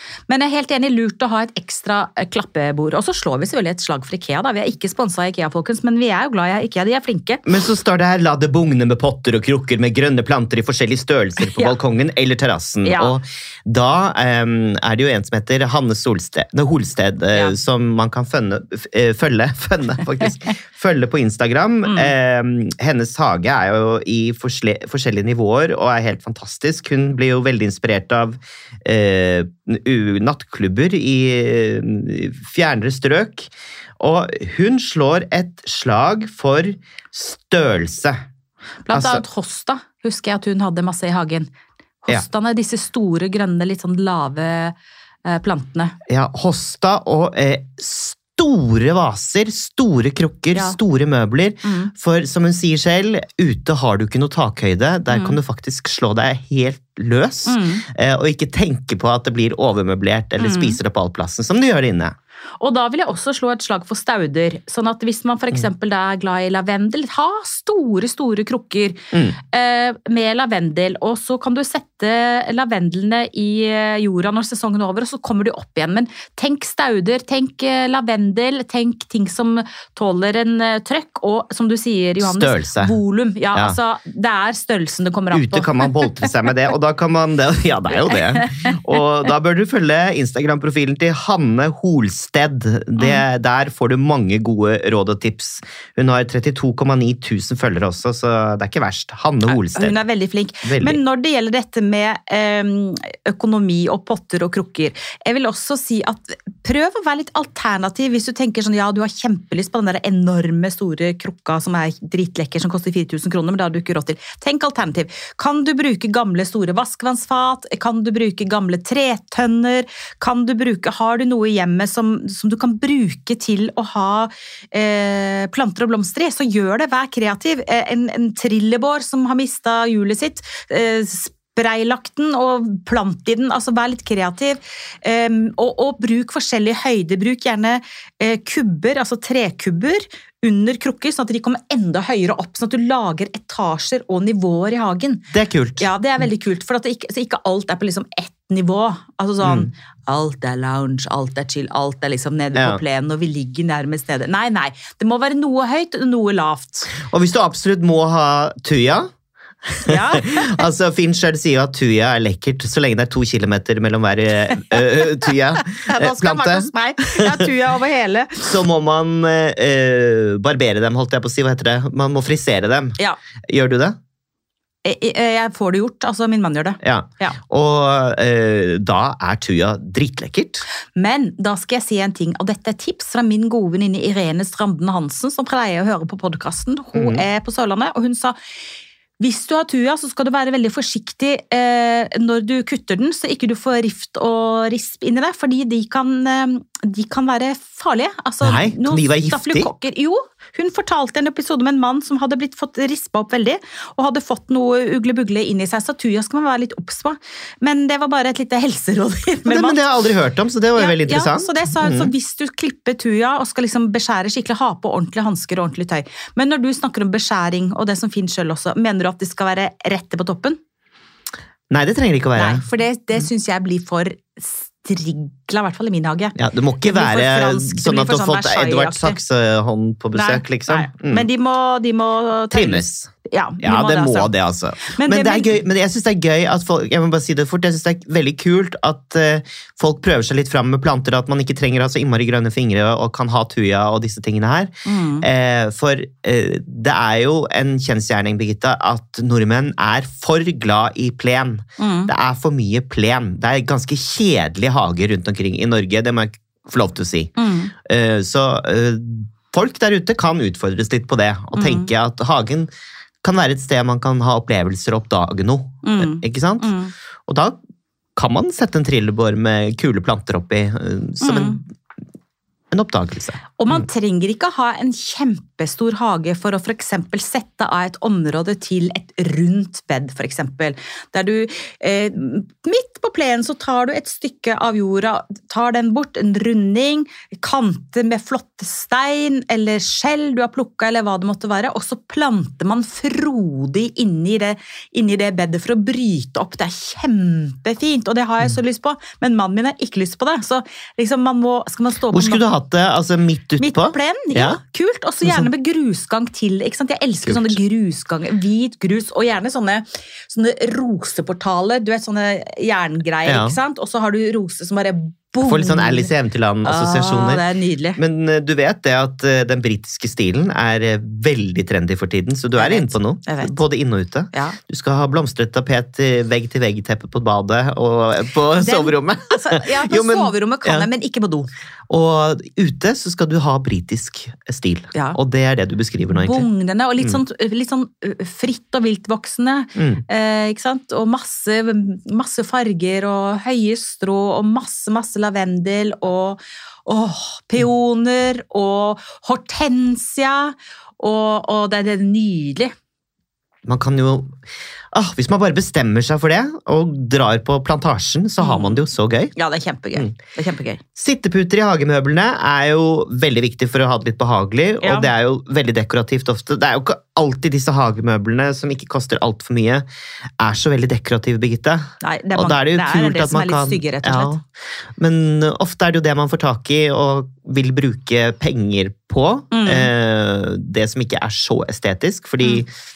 Men jeg er helt enig, lurt å ha et ekstra eh, klappebord. Og så slår vi selvfølgelig et slag for IKEA, da. Vi er ikke sponsa av IKEA, folkens, men vi er jo glad i IKEA. De er flinke. Men så står det her 'la det bugne med potter og krukker med grønne planter i forskjellige størrelser på Ja. balkongen eller terrassen'. Ja. Og da em, er det jo en som heter Hanne Solsted, nei, Holsted, eh, Ja. som man kan fønne, f- eh, følge, fønne, faktisk, følge på Instagram. Mm. Em, hennes hage er jo i forsle, forskjellige nivåer og er helt fantastisk. Hun blir jo veldig inspirert av eh, u- nattklubber i eh, fjernere strøk. Og hun slår et slag for størrelse. Blant Altså- annet Hosta husker jeg at hun hadde masse i hagen. Hostaene, disse store, grønne, litt sånn lave eh, plantene. Ja, hosta og eh, store vaser, store krukker, Ja. store møbler. Mm. For som hun sier selv, ute har du ikke noe takhøyde. Der kan du faktisk slå deg helt løs. Mm. Eh, og ikke tenke på at det blir overmøblert eller spiser opp all plassen, som det gjør inne. Og da vil jeg også slå et slag for stauder. Sånn at hvis man Mm. f.eks. da er glad i lavendel, ha store, store krukker Mm. eh, med lavendel. Og så kan du sette lavendelene i eh, jorda når sesongen er over, og så kommer de opp igjen. Men tenk stauder, tenk eh, lavendel, tenk ting som tåler en eh, trøkk, og som du sier, Johannes, Størrelse. volum. Ja, Ja. altså det er størrelsen det kommer an på. Ute kan man boltre seg med det, og da kan man det. Ja, det er jo det. Og da bør du følge Instagram-profilen til Hanne Holsted. Det, Mm. der får du mange gode råd og tips. Hun har 38,9 000 følgere også, så det er ikke verst. Hanne Holsted. Hun er veldig flink. Veldig. Men når det gjelder dette med em, økonomi og potter og krukker, jeg vil også si at prøv å være litt alternativ hvis du tenker sånn, ja, du har kjempelyst på den der enorme store krukka som er dritlekker, som koster 4000 kroner, men det har du ikke råd til. Tenk alternativ. Kan du bruke gamle store vaskevannsfat? Kan du bruke gamle tretønner? Kan du bruke, har du noe i hjemmet som, som du kan bruke til å ha eh, planter og blomster i, så gjør det. Vær kreativ. Eh, en, en trillebår som har mista hjulet sitt. Eh, Spreilagt den og plant i den. altså Vær litt kreativ. Em, og, og bruk forskjellig høyde. Bruk gjerne eh, kubber, altså trekubber, under krukker, sånn at de kommer enda høyere opp. Sånn at du lager etasjer og nivåer i hagen. Det er kult. Ja, det er veldig kult, for at det ikke, så ikke alt er på liksom ett nivå. Altså sånn, Mm. Alt er lounge, alt er chill, alt er liksom nede Ja. på plenen, og vi ligger nærmest nede. Nei, nei, det må være noe høyt og noe lavt. Og hvis du absolutt må ha tuja Ja, altså Finn sjøl sier jo at tuja er lekkert så lenge det er to kilometer mellom hver eh, eh, tuja. Da skal den plante. være sånn. hos meg. Jeg har tuja over hele. Så må man eh, eh, barbere dem, holdt jeg på å si. Hva heter det? Man må frisere dem. Ja, Gjør du det? jeg, jeg- Eh, jeg får det gjort, altså min mann gjør det. Ja. Ja. Og eh, da er tuja dritlekkert. Men da skal jeg si en ting, og dette er tips fra min gode venninne Irene Stranden Hansen, som pleier å høre på podkasten. Hun Mhm. er på Sørlandet, og hun sa hvis du har tuja, så skal du være veldig forsiktig eh, når du kutter den, så ikke du får rift og risp inni deg, fordi de kan, eh, de kan være farlige. Altså, Nei, kan noen de være giftig? stafylokokker- Jo, hun fortalte en episode med en mann som hadde blitt fått rispa opp veldig, og hadde fått noe uglebugle inni seg, så tuja skal man være litt obs på. Men det var bare et lite helseråd. Men det, men det har jeg aldri hørt om, så det var jo Ja, Ja, veldig interessant. Mm. så det sa hun. Så hvis du klipper tuja og skal liksom beskjære skikkelig, ha på ordentlige hansker og ordentlig tøy. Men når du snakker om beskjæring og det som finnes sjøl også, mener du at de skal være rette på toppen? Nei, det trenger det ikke å være. Nei, for det, det syns jeg blir for strigla, i hvert fall i min hage. Ja, det må ikke Det blir for være fransk, det sånn blir at du har for sånn fått Versailles-aktig. Edvard Saksehånd på besøk, Nei, liksom. nei. Men de må, de må Trimmes. Ja, vi Ja, det må altså. det, altså. Men Men, det det er blir- gøy, men jeg syns det er gøy at folk Jeg må bare si det fort, jeg synes det er veldig kult at eh, folk prøver seg litt fram med planter, at man ikke trenger å ha så innmari grønne fingre og kan ha tuja og disse tingene her. Mm. Eh, for eh, det er jo en kjensgjerning, Birgitta, at nordmenn er for glad i plen. Mm. Det er for mye plen. Det er ganske kjedelige hager rundt omkring i Norge, det må jeg få lov til å si. Mm. Eh, Så eh, folk der ute kan utfordres litt på det, og Mhm. tenke at hagen kan være et sted man kan ha opplevelser og oppdage noe. Eh, Mm. Ikke sant? Mm. Og da kan man sette en trillebår med kule planter oppi, eh, som en, en oppdagelse. Mm. Og man trenger ikke ha en kjempestor hage for å f.eks. sette av et område til et rundt bed, f.eks. Der du eh, midt på plenen så tar du et stykke av jorda, tar den bort, en runding, kanter med flotte stein eller skjell du har plukka eller hva det måtte være, og så planter man frodig inni det, inni det bedet for å bryte opp. Det er kjempefint, og det har jeg så lyst på, men mannen min har ikke lyst på det. Så liksom man må, skal man stå på Hvor skulle du hatt det? Altså midt Midt utpå? på plenen, ja. Ja. Kult. Og så gjerne med grusgang til. Ikke sant? Jeg elsker Kult. sånne grusganger. Hvit grus, og gjerne sånne, sånne roseportaler. Du vet, sånne jerngreier, Ja. ikke sant? Og så har du roser som bare boom. Får litt sånn Alice i Ah, Eventyrland-assosiasjoner. det er nydelig. Men eh, du vet det at eh, den britiske stilen er eh, veldig trendy for tiden, så du Jeg er vet. inne på noe. Jeg vet. Både inne og ute. Ja. Du skal ha blomstret tapet eh, til vegg-til-vegg-teppe på badet og eh, på soverommet. Altså, ja, på Jo, men- soverommet kan ja. jeg, men ikke på do. Og ute så skal du ha britisk eh, stil. Ja. Og det er det du beskriver nå, egentlig. Bugnende og litt sånn, litt sånn ø, fritt og viltvoksende. Mm. Eh, ikke sant? Og masse, masse farger og høye strå og masse, masse lavendel og åh, peoner og hortensia. Og, og det, det er nydelig. Man kan jo ah, Hvis man bare bestemmer seg for det og drar på plantasjen, så Mm. har man det jo så gøy. Ja, det er kjempegøy. Mm. Det er kjempegøy. Sitteputer i hagemøblene er jo veldig viktig for å ha det litt behagelig, Ja. og det er jo veldig dekorativt ofte. Det er jo ikke alltid disse hagemøblene, som ikke koster altfor mye, er så veldig dekorative, Birgitte. Nei, det og mange- da er det jo det kult en del at man som er kan litt stygge, rett og slett. Ja. Men ofte er det jo det man får tak i og vil bruke penger på. Mm. Eh, det som ikke er så estetisk, fordi